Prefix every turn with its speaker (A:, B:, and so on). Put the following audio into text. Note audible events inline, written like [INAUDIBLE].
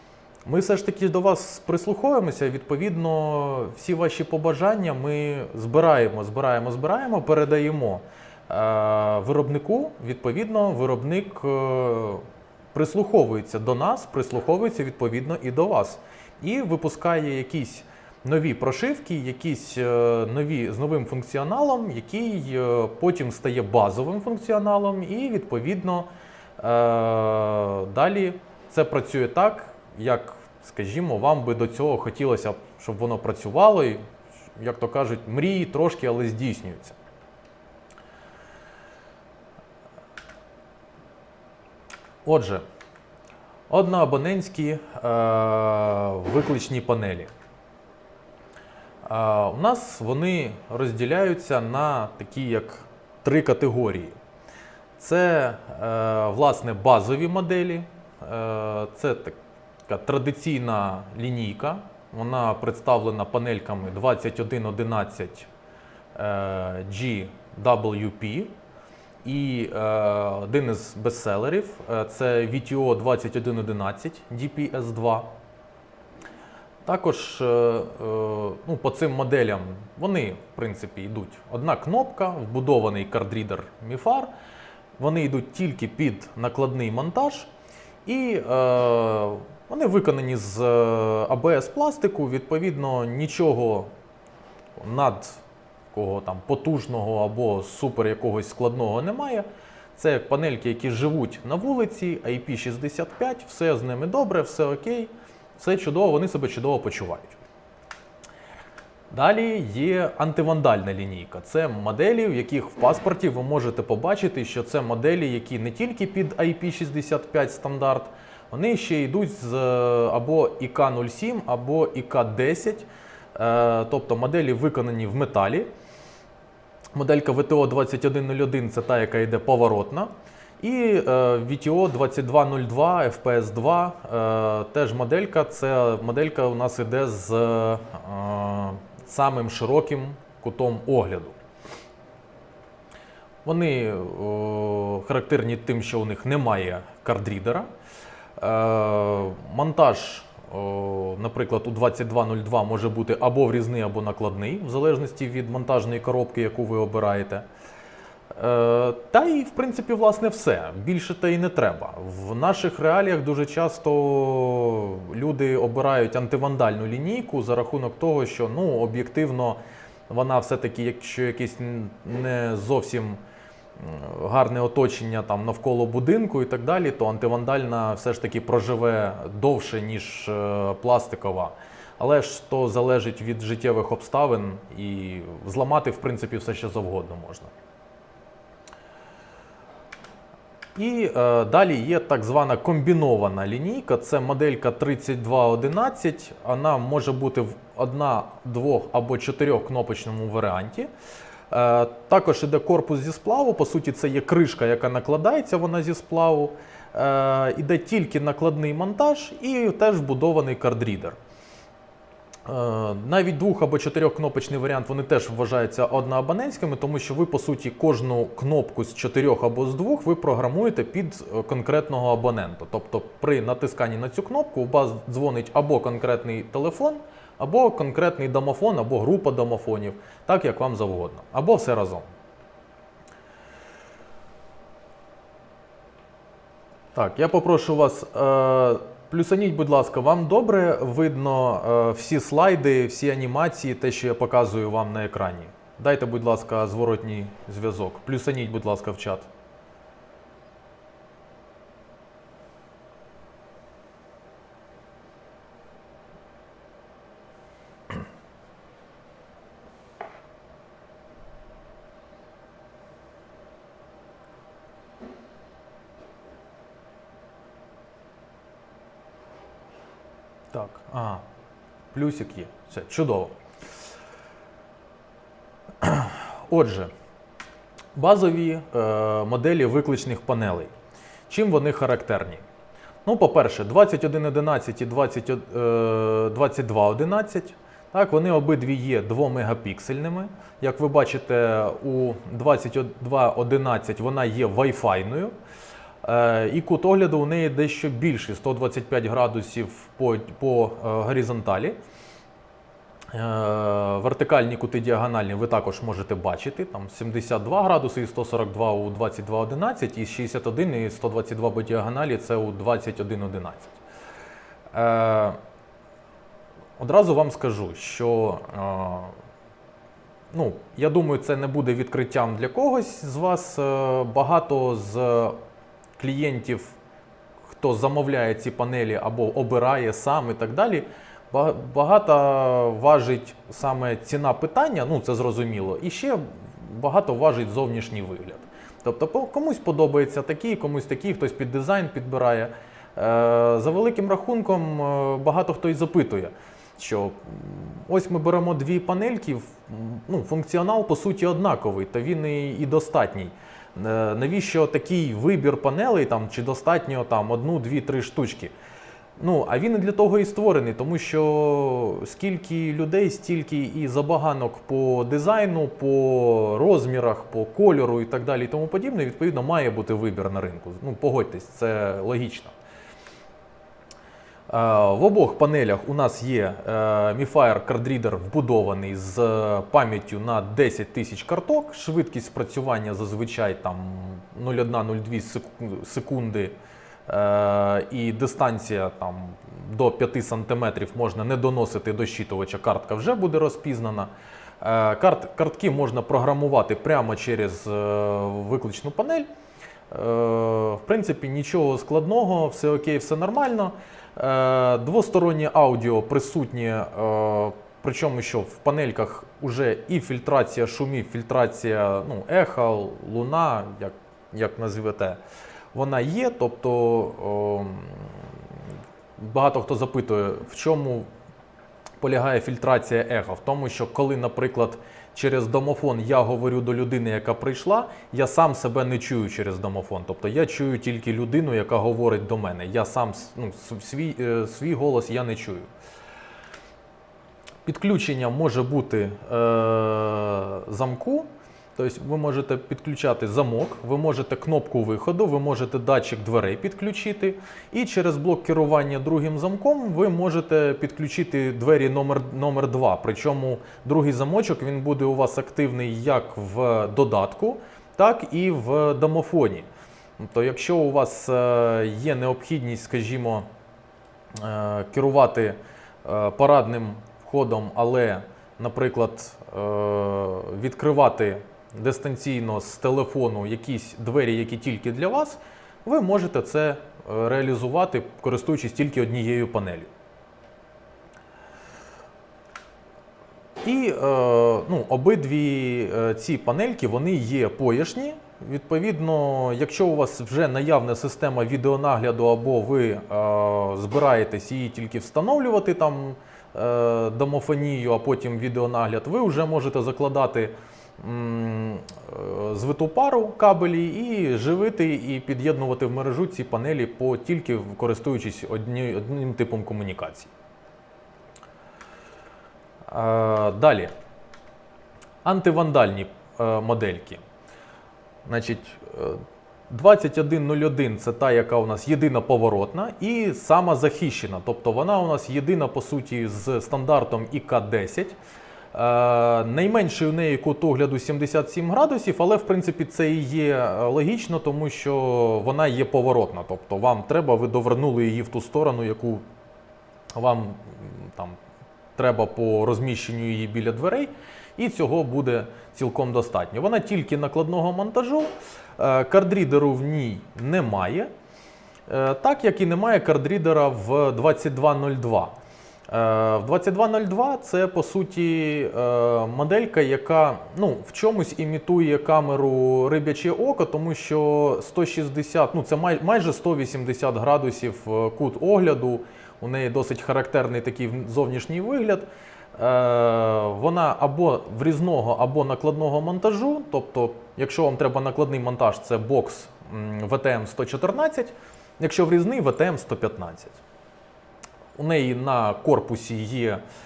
A: Ми все ж таки до вас прислуховуємося. Відповідно, всі ваші побажання ми збираємо, збираємо, збираємо, передаємо е, виробнику. Відповідно, виробник е, прислуховується до нас, прислуховується відповідно і до вас. І випускає якісь нові прошивки, якісь е, нові з новим функціоналом, який потім стає базовим функціоналом, і відповідно далі це працює так, як, скажімо, вам би до цього хотілося, щоб воно працювало, і, як то кажуть, мрії трошки, але здійснюються. Отже, одноабонентські е, викличні панелі. Е, у нас вони розділяються на такі як три категорії. Це е, власне базові моделі, е, це така традиційна лінійка. Вона представлена панельками 2111 е, GWP. І е, один із бестселерів е, це VTO 2111 DPS2. Також е, е, ну, по цим моделям вони, в принципі, йдуть одна кнопка, вбудований кардрідер MIFAR. Вони йдуть тільки під накладний монтаж. І е, вони виконані з ABS пластику, відповідно, нічого над такого там потужного або супер якогось складного немає. Це панельки, які живуть на вулиці, IP65, все з ними добре, все окей, все чудово, вони себе чудово почувають. Далі є антивандальна лінійка. Це моделі, в яких в паспорті ви можете побачити, що це моделі, які не тільки під IP65 стандарт, вони ще йдуть з е, або IK07, або IK10, е, тобто моделі виконані в металі. Моделька VTO 2101 це та, яка йде поворотна. І VTO 2202 FPS2 е, теж моделька. Це моделька у нас йде з е, самим широким кутом огляду. Вони характерні тим, що у них немає кардрідера. Е, монтаж, наприклад, у 2202 може бути або врізний, або накладний, в залежності від монтажної коробки, яку ви обираєте. Е, Та і в принципі, власне, все. Більше та й не треба. В наших реаліях дуже часто люди обирають антивандальну лінійку за рахунок того, що ну, об'єктивно вона все-таки, якщо якесь н- не зовсім гарне оточення там навколо будинку і так далі, то антивандальна все ж таки проживе довше, ніж е, пластикова. Але ж то залежить від життєвих обставин і зламати, в принципі, все що завгодно можна. І е, далі є так звана комбінована лінійка. Це моделька 3211. Вона може бути в одна, двох або чотирьох кнопочному варіанті. Е, також іде корпус зі сплаву. По суті, це є кришка, яка накладається вона зі сплаву. Е, іде тільки накладний монтаж і теж вбудований кардрідер. Е, Навіть двох або чотирьохкнопочний варіант вони теж вважаються одноабонентськими, тому що ви, по суті, кожну кнопку з чотирьох або з двох ви програмуєте під конкретного абонента. Тобто при натисканні на цю кнопку у вас дзвонить або конкретний телефон, або конкретний домофон, або група домофонів, так як вам завгодно, або все разом. Так, я попрошу вас. Е, плюсаніть, будь ласка, вам добре видно е, всі слайди, всі анімації, те, що я показую вам на екрані. Дайте, будь ласка, зворотній зв'язок. Плюсаніть, будь ласка, в чат. Так, ага. Плюсик є. Все, чудово. [CLEARS THROAT] Отже, базові е, моделі викличних панелей. Чим вони характерні? Ну, по-перше, 2111 і 20, е, 2211. Так, вони обидві є 2 мегапіксельними. Як ви бачите, у 2211 вона є Wi-Fi-ною. Е, І кут огляду у неї дещо більший 125 градусів по, по е, горизонталі. Е, Вертикальні кути діагональні ви також можете бачити. Там 72 градуси і 142 у 22.11 і 61 і 122 по діагоналі це у 21.11. Е, Одразу вам скажу, що ну, я думаю, це не буде відкриттям для когось з вас. Багато з клієнтів, хто замовляє ці панелі або обирає сам і так далі. Багато важить саме ціна питання, ну це зрозуміло, і ще багато важить зовнішній вигляд. Тобто комусь подобається такий, комусь такий, хтось під дизайн підбирає. Е, За великим рахунком, е, багато хто і запитує, що ось ми беремо дві панельки, ну, функціонал по суті однаковий, та він і, і достатній. Е, Навіщо такий вибір панелей, там, чи достатньо там, одну, дві, три штучки? Ну, а він і для того і створений, тому що скільки людей, стільки і забаганок по дизайну, по розмірах, по кольору і так далі, і тому подібне, відповідно, має бути вибір на ринку. Ну, погодьтесь, це логічно. Е, В обох панелях у нас є е, Mifire Card вбудований з е, пам'яттю на 10 тисяч карток. Швидкість спрацювання зазвичай там 0,1-0,2 секунди. Е, І дистанція там до 5 см можна не доносити до щитувача, картка вже буде розпізнана. Е, Карт, картки можна програмувати прямо через е, викличну панель. Е, В принципі, нічого складного, все окей, все нормально. Е, Двостороннє аудіо присутнє, е, причому що в панельках вже і фільтрація шумів, фільтрація ну, еха, луна, як, як назвете, вона є. Тобто багато хто запитує, в чому полягає фільтрація ехо в тому, що коли, наприклад, через домофон я говорю до людини, яка прийшла, я сам себе не чую через домофон. Тобто я чую тільки людину, яка говорить до мене. Я сам ну, свій, е, свій голос я не чую. Підключення може бути е, замку. Тобто ви можете підключати замок, ви можете кнопку виходу, ви можете датчик дверей підключити. І через блок керування другим замком ви можете підключити двері номер, номер 2. Причому другий замочок він буде у вас активний як в додатку, так і в домофоні. Тобто, якщо у вас е, є необхідність, скажімо, е, керувати е, парадним входом, але, наприклад, відкривати дистанційно з телефону якісь двері, які тільки для вас, ви можете це е, реалізувати, користуючись тільки однією панелью. І е, ну, обидві е, ці панельки вони є пояшні. Відповідно, якщо у вас вже наявна система відеонагляду, або ви е, збираєтесь її тільки встановлювати там е, домофонію, а потім відеонагляд, ви вже можете закладати звиту пару кабелі і живити і під'єднувати в мережу ці панелі по тільки користуючись одні, одним типом комунікації. Е, Далі. Антивандальні е, модельки. Значить, е, 2101 це та, яка у нас єдина поворотна і сама захищена. Тобто вона у нас єдина, по суті, з стандартом ІК-10. Е, найменший у неї кут огляду 77 градусів, але в принципі це і є е, логічно, тому що вона є поворотна. Тобто вам треба, ви довернули її в ту сторону, яку вам там треба по розміщенню її біля дверей, і цього буде цілком достатньо. Вона тільки накладного монтажу, е, кардрідеру в ній немає, так як і немає кардрідера в 2202. Е, В 2202 це по суті е, моделька, яка ну, в чомусь імітує камеру рибяче око, тому що 160, ну це май, майже 180 градусів е, кут огляду. У неї досить характерний такий зовнішній вигляд. Вона або врізного, або накладного монтажу. Тобто, якщо вам треба накладний монтаж, це бокс м, VTM 114, якщо врізний VTM 115. У неї на корпусі є